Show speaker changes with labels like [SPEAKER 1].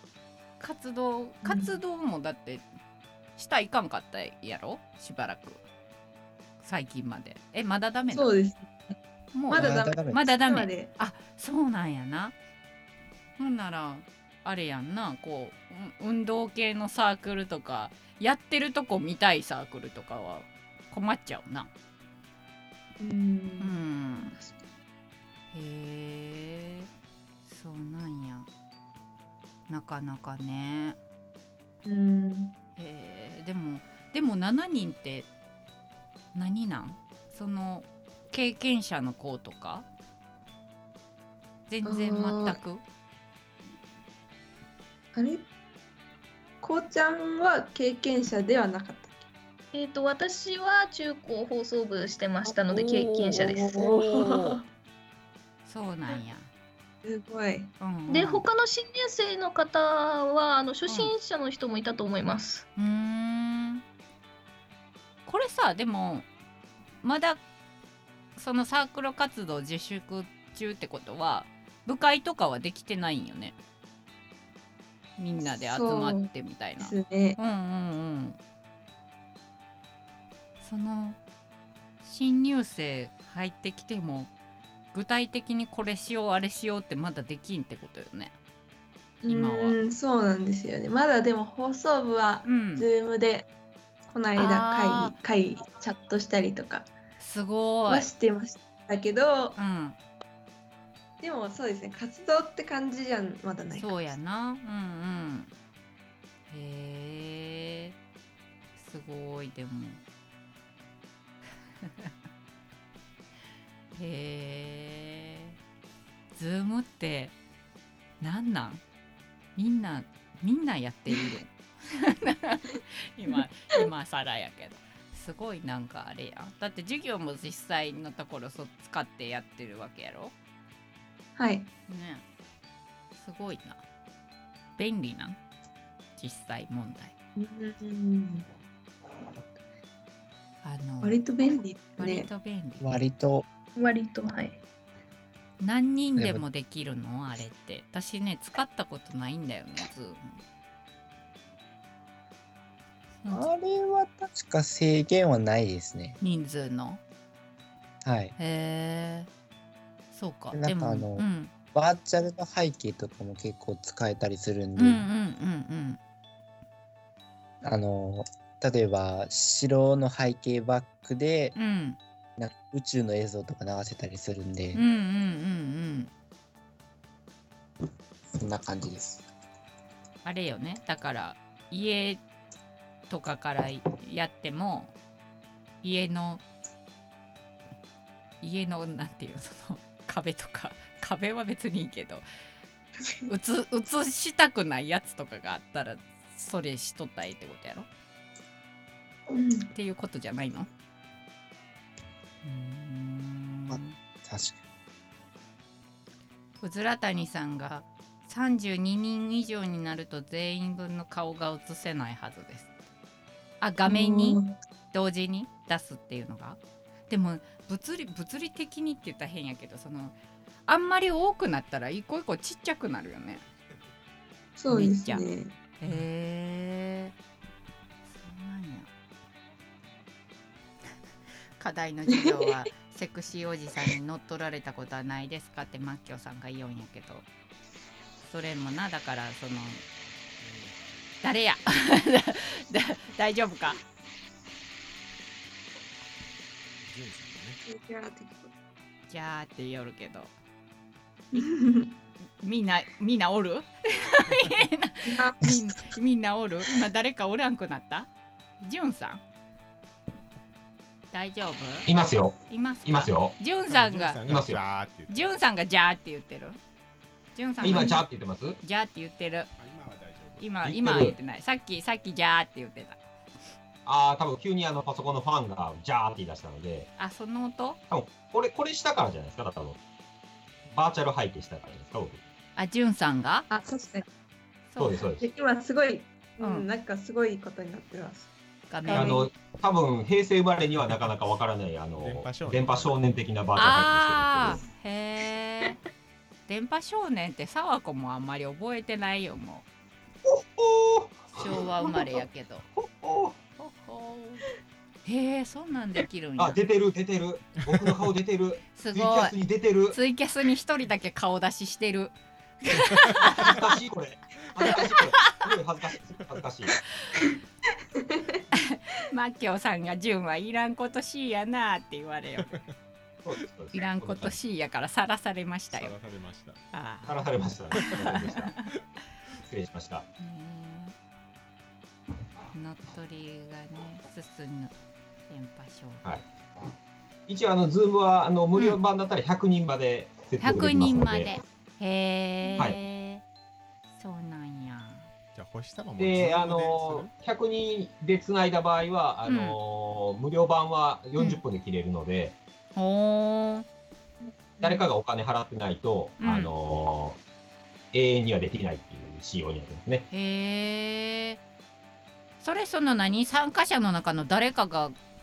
[SPEAKER 1] 活動活動もだってしたいかんかったやろ？しばらく最近まで。えまだダメ
[SPEAKER 2] そうです。
[SPEAKER 1] もう？
[SPEAKER 2] まだダメ
[SPEAKER 3] まだダメ？
[SPEAKER 1] あそうなんやな。ほんならあれやんな。こうう運動系のサークルとかやってるとこ見たいサークルとかは困っちゃうな。
[SPEAKER 2] うん。
[SPEAKER 1] うん。へえそうなんや。なかなかね。
[SPEAKER 2] うん。
[SPEAKER 1] へえでもでも7人って何なん？その経験者の子とか？全然全く？
[SPEAKER 2] あれ？こうちゃんは経験者ではなかったっ
[SPEAKER 4] えっ、と私は中高放送部してましたので経験者です。
[SPEAKER 1] そうなんや、
[SPEAKER 2] けすごい。
[SPEAKER 4] で他の新年生の方はあの初心者の人もいたと思います。
[SPEAKER 1] うーんこれさでもまだそのサークル活動自粛中ってことは部会とかはできてないんよね。みんなで集まってみたい
[SPEAKER 2] で
[SPEAKER 1] な
[SPEAKER 2] すね。
[SPEAKER 1] うんうんうん。その新入生入ってきても具体的にこれしようあれしようってまだできんってことよね。今は。
[SPEAKER 2] うん、そうなんですよね。まだでも放送部は
[SPEAKER 1] うん。
[SPEAKER 2] ズームでこの間
[SPEAKER 1] あ
[SPEAKER 2] 会議会チャットしたりとか
[SPEAKER 1] すごい。
[SPEAKER 2] はしてましたけど、
[SPEAKER 1] うん
[SPEAKER 2] でもそうですね活動って感じじゃまだないか
[SPEAKER 1] そうやな。うんうん。へえすごいでも。へえ。ズームってなんなん？みんなみんなやっている 今今更やけど。すごいなんかあれや。んだって授業も実際のところそ使ってやってるわけやろ？
[SPEAKER 2] はい。
[SPEAKER 1] ね。すごいな。便利なん？実際問題。
[SPEAKER 2] うん。
[SPEAKER 1] あの
[SPEAKER 2] 割と便利です
[SPEAKER 1] 割
[SPEAKER 2] ね。
[SPEAKER 1] と便利。
[SPEAKER 3] 割と。
[SPEAKER 4] 割とはい。
[SPEAKER 1] 何人でもできるの？あれって。私ね使ったことないんだよねズーム
[SPEAKER 3] あれは確か制限はないですね。
[SPEAKER 1] 人数の？
[SPEAKER 3] はい。
[SPEAKER 1] へえそうか。
[SPEAKER 3] なんかあの
[SPEAKER 1] うん、
[SPEAKER 3] バーチャルの背景とかも結構使えたりするんで、
[SPEAKER 1] うんうんうん
[SPEAKER 3] あの例えば城の背景バックで
[SPEAKER 1] うんうん。
[SPEAKER 3] なんか宇宙の映像とか流せたりするんで、
[SPEAKER 1] うんうんうんうん。
[SPEAKER 3] そんな感じです。
[SPEAKER 1] あれよね。だから家とかからやっても家の家のなんていうのその壁とか壁は別にいいけど映映したくないやつとかがあったらそれしとったらいいってことやろ？っ
[SPEAKER 2] うん。
[SPEAKER 1] ていうことじゃないの？うーん
[SPEAKER 3] あ確か
[SPEAKER 1] うずら谷さんが32人以上になると全員分の顔が映せないはずですあ画面に同時に出すっていうのが？でも物理物理的にって言ったら変やけどそのあんまり多くなったら一個一個ちっちゃくなるよね。
[SPEAKER 2] そうですね。
[SPEAKER 1] へえそうなんや。課題の授業は セクシーおじさんに乗っ取られたことはないですか？ってマッキョさんが言うんやけど。それもなだからその誰や？だ大丈夫か？じゃあって言おるけど。みんなみんなおる？みんなみんなおる？今誰かおらんくなった？じゅんさん。大丈夫？
[SPEAKER 5] いますよ。
[SPEAKER 1] いますか？
[SPEAKER 5] いますよ。
[SPEAKER 1] じゅんさんが
[SPEAKER 6] ジュンさん
[SPEAKER 5] いますよ。
[SPEAKER 6] ジャーって言って
[SPEAKER 1] じゅんさんがじゃーって言ってる。じゅんさんが
[SPEAKER 5] 今、じゃあって言ってます？
[SPEAKER 1] じゃーって言ってる。
[SPEAKER 6] あ今
[SPEAKER 1] 今
[SPEAKER 5] 言ってる
[SPEAKER 1] 今は言ってないさっきさっきじゃーって言ってた
[SPEAKER 5] ああ、多分急にあのパソコンのファンがじゃーって言い出したので、
[SPEAKER 1] あその音？
[SPEAKER 5] 多分これ、これしたからじゃないですか、多分。バーチャル背景したからじゃないですか、僕。
[SPEAKER 1] あじゅんさんが？
[SPEAKER 2] あ、確かに。
[SPEAKER 5] そうです、そうです。
[SPEAKER 2] で今すごい、う
[SPEAKER 1] うん
[SPEAKER 2] ん、なんかすごいことになってます。
[SPEAKER 1] 画面
[SPEAKER 5] あの、多分平成生まれにはなかなかわからない、あの
[SPEAKER 6] 電波少、年
[SPEAKER 5] 電波少年的なバーチャル
[SPEAKER 1] あ
[SPEAKER 5] 背景してる
[SPEAKER 1] へえ電波少年って沢子もあんまり覚えてないよも。う昭和生まれやけど へえそんなんできるんや
[SPEAKER 5] あ、出てる、出てる。僕の顔出てる。
[SPEAKER 1] すごい
[SPEAKER 5] ツイキャスに出てる。
[SPEAKER 1] ツイキャスに一人だけ顔出ししてる
[SPEAKER 5] 恥ずかしいこれ。恥ずかしいこれ。すごい恥ずかしい。恥ずかしい。
[SPEAKER 1] マッキョさんが純はいらんことしいやなって言われよいらんことしいやからさらされましたよ
[SPEAKER 6] さらされました。
[SPEAKER 1] ああ
[SPEAKER 5] さらされました失礼しました。
[SPEAKER 1] 乗っ取りがね進む電波障害、
[SPEAKER 5] 一応あのズームはあの無料版だったら100人まで接続で
[SPEAKER 1] 100
[SPEAKER 5] きますので。
[SPEAKER 1] 人まで。へえ、
[SPEAKER 5] は
[SPEAKER 1] そうなんや。
[SPEAKER 6] じゃあ星様も
[SPEAKER 5] で、あの100人でつないだ場合はあの、無料版は40分で切れるので、
[SPEAKER 1] おー。
[SPEAKER 5] 誰かがお金払ってないと、
[SPEAKER 1] うん。
[SPEAKER 5] あの永遠にはできないっていう仕様になってますね。
[SPEAKER 1] へえそれその何参加者の中の誰かが